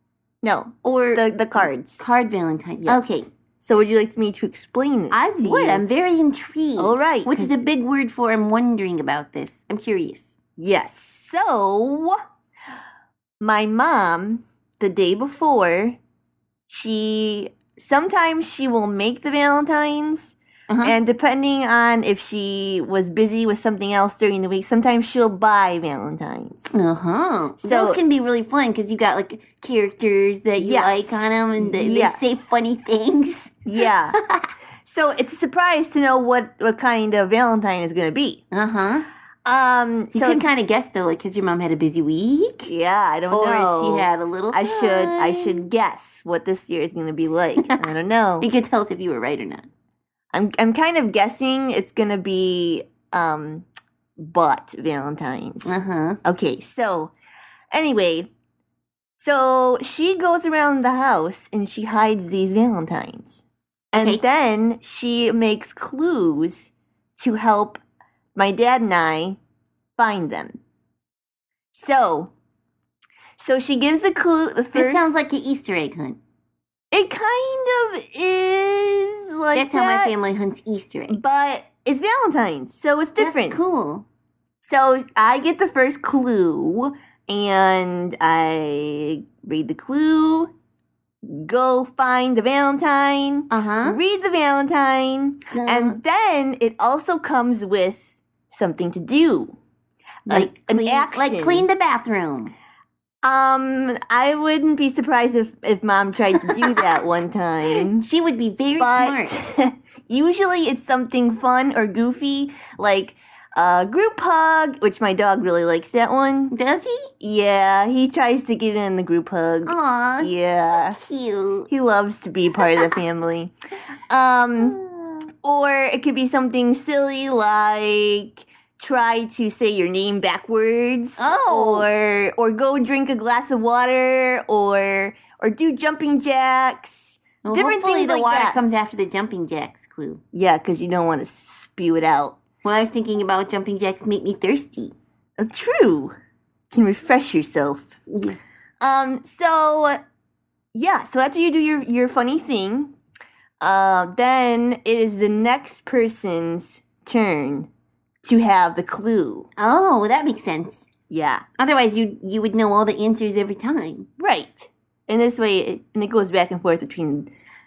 No, or the the cards. card Valentine? Yes. Okay, So would you like me to explain this? I to would. you? I'm very intrigued. All right, which is 'cause- a big word for I'm wondering about this. I'm curious. Yes. So, my mom, the day before, she sometimes she will make the Valentines. Uh-huh. And depending on if she was busy with something else during the week, sometimes she'll buy Valentines. Uh huh. So- So those can be really fun because you got like characters that you Yes. like on them, and they, Yes. they say funny things. Yeah. so it's a surprise to know what, what kind of Valentine is going to be. Uh huh. Uh-huh. Um, You so can kind of guess though, like, because your mom had a busy week, yeah, I don't or know. she had a little. Oh, I should I time. should guess what this year is going to be like. I don't know. You could tell us if you were right or not. I'm I'm kind of guessing it's gonna be um but Valentine's. Uh huh. Okay, so anyway, so she goes around the house and she hides these Valentines. And Okay. then she makes clues to help my dad and I find them. So so she gives the clue the first This sounds like an Easter egg hunt. it kind of is like That's how my that family hunts Easter eggs. but it's Valentine's, so it's different. That's cool. So I get the first clue, and I read the clue, go find the Valentine, Uh huh. read the Valentine, Go- and then it also comes with something to do. Like an clean, action. Like clean the bathroom. Um, I wouldn't be surprised if, if mom tried to do that one time. She would be very but smart. usually it's something fun or goofy like a group hug which my dog really likes that one Does he? yeah he tries to get in the group hug Aw, yeah cute. he loves to be part of the family um or it could be something silly like try to say your name backwards Oh. or or go drink a glass of water or or do jumping jacks Well, different hopefully things the like water that. comes after the jumping jacks clue. yeah because you don't want to spew it out Well, I was thinking about jumping jacks make me thirsty. Uh, true. Can refresh yourself. Yeah. Um. So, yeah. So after you do your your funny thing, uh, then it is the next person's turn to have the clue. Oh, that makes sense. Yeah. Otherwise, you you would know all the answers every time. Right. And this way, it, and it goes back and forth between